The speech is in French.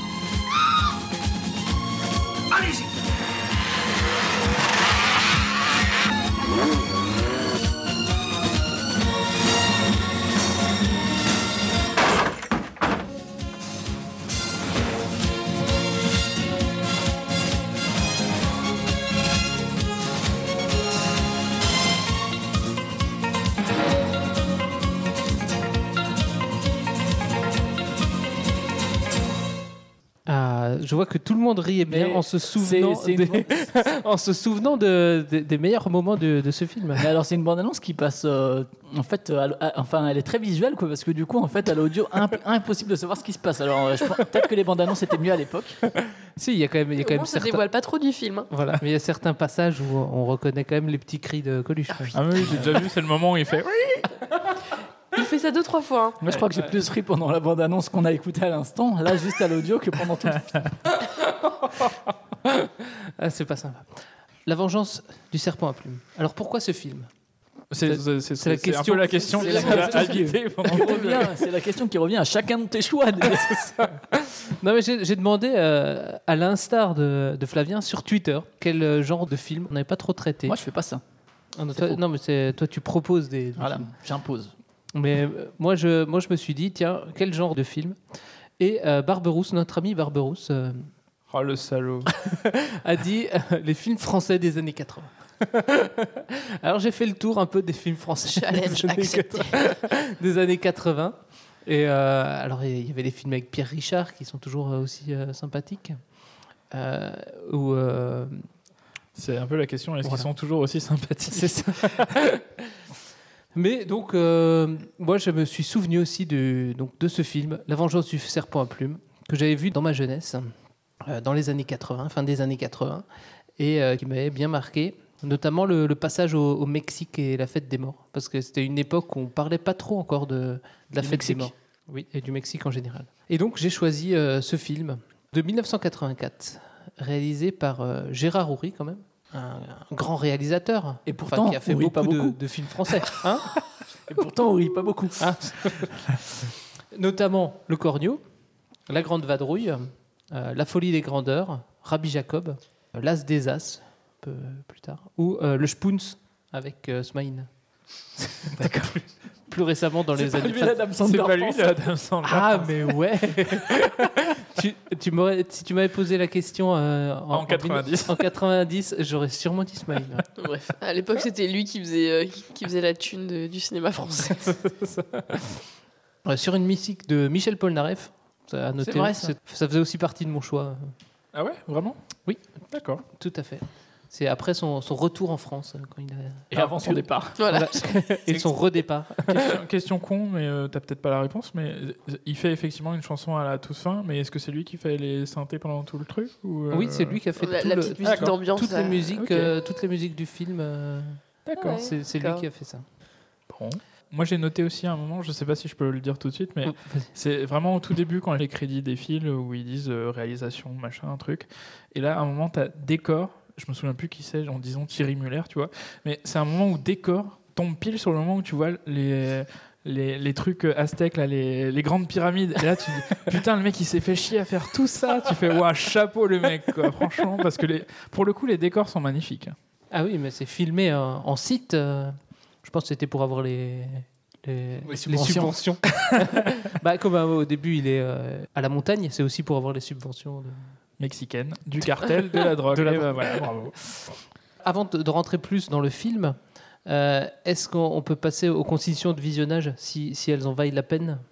Ah, je vois que tout le monde riait bien Mais en se souvenant, c'est- c'est une des, en se souvenant de, de- des meilleurs moments de, de ce film. Mais alors c'est une bande annonce qui passe euh, en fait euh, à l- à- enfin elle est très visuelle quoi parce que du coup en fait à l'audio imp- impossible de savoir ce qui se passe. Alors euh, je pense- peut-être que les bandes annonces étaient mieux à l'époque. Si, il y a quand même, il y a Au quand moins, même ça certains... dévoile pas trop du film. hein. Voilà, mais il y a certains passages où on reconnaît quand même les petits cris de Coluche. Ah oui, j'ai déjà vu, c'est le moment où il fait. Il fait ça deux trois fois. hein. Moi je crois que j'ai plus ri pendant la bande annonce qu'on a écoutée à l'instant là juste à l'audio que pendant tout. le film. Ah, c'est pas sympa. La vengeance du serpent à plumes. Alors pourquoi ce film C'est c'est- c'est- c'est la c'est un question- peu la question c'est qui la l'a question qui- habité pendant Qui revient, c'est la question qui revient à chacun de tes choix. Non, mais j'ai j'ai demandé euh, à l'instar de, de Flavien sur Twitter quel euh, genre de film on n'avait pas trop traité. Moi je fais pas ça. Ah, non, c'est toi- faux. non, mais c'est- toi tu proposes des. Voilà, j'impose. Mais euh, moi, je, moi, je me suis dit, tiens, quel genre de film Et euh, Barberousse, notre ami Barberousse, euh, Oh le salaud. a dit euh, les films français des années 80. Alors j'ai fait le tour un peu des films français Challenge des, années accepté. 80, des années 80. Et euh, alors il y avait les films avec Pierre Richard qui sont toujours euh, aussi euh, sympathiques. Euh, ou euh, C'est un peu la question, est-ce Voilà. qu'ils sont toujours aussi sympathiques c'est ça. Mais donc euh, moi je me suis souvenu aussi de, donc, de ce film, La vengeance du serpent à plumes, que j'avais vu dans ma jeunesse, euh, dans les années 80, fin des années 80, et euh, qui m'avait bien marqué. Notamment le, le passage au, au Mexique et la fête des morts. Parce que c'était une époque où on parlait pas trop encore de, de la Du fête Mexique. des morts. Oui, et du Mexique en général. Et donc j'ai choisi euh, ce film de 1984, réalisé par euh, Gérard Houry quand même. Un, un grand réalisateur. Et Enfin, pourtant, qui a fait Houry, beaucoup, pas de- beaucoup. Ah. De, films français. Hein Et pourtant, on rit pas beaucoup. Hein Notamment Le Cornio, La Grande Vadrouille, euh, La Folie des Grandeurs, Rabbi Jacob, euh, L'As des As, un peu plus tard, ou euh, Le Spoons avec euh, Smaïn. D'accord. plus récemment dans les années. C'est pas lui, là, Adam Sandler. Ah, mais ouais tu, tu m'aurais- Si tu m'avais posé la question euh, En 90. En 90, j'aurais sûrement dit Smaïn. ouais. Bref, à l'époque, c'était lui qui faisait, euh, qui- qui faisait la thune de- du cinéma français. Euh, sur une musique de Michel Polnareff. Ça, à noter, vrai, ça. c'est- ça faisait aussi partie de mon choix. Ah ouais, vraiment Oui. D'accord. Tout à fait. C'est après son, son retour en France euh, quand il a... Ah. Et avant Ah, son départ. Voilà. et son redépart. Question, question con, mais euh, t'as peut-être pas la réponse, mais euh, il fait effectivement une chanson à la toute fin, mais est-ce que c'est lui qui fait les synthés pendant tout le truc ou, euh, Oui, c'est lui qui a fait La, tout la le- petite musique D'accord. d'ambiance. toutes, les là. musiques, ok. euh, toutes les musiques du film. euh, D'accord. Ouais, c'est c'est lui d'accord. qui a fait ça. Bon. Moi, j'ai noté aussi à un moment, je sais pas si je peux le dire tout de suite, mais Oh, vas-y. c'est vraiment au tout début quand les crédits défilent où ils disent euh, réalisation, machin, truc. Et là, à un moment, t'as décor. Je me souviens plus qui c'est, en disant Thierry Muller, tu vois. Mais c'est un moment où décor tombe pile sur le moment où tu vois les. Les, les trucs aztèques, là, les, les grandes pyramides. Et là, tu dis, putain, le mec, il s'est fait chier à faire tout ça. Tu fais, ouah, chapeau, le mec, quoi, franchement. Parce que, les, pour le coup, les décors sont magnifiques. hein. Ah oui, mais c'est filmé euh, en site. euh, je pense que c'était pour avoir les, les, les subventions. Bah, comme euh, au début, il est euh, à la montagne, c'est aussi pour avoir les subventions. de- mexicaine du cartel de la drogue. De la Eh ben drogue. voilà, bravo. Avant de, de rentrer plus dans le film, euh, est-ce qu'on on peut passer aux conditions de visionnage si, si elles en vaillent la peine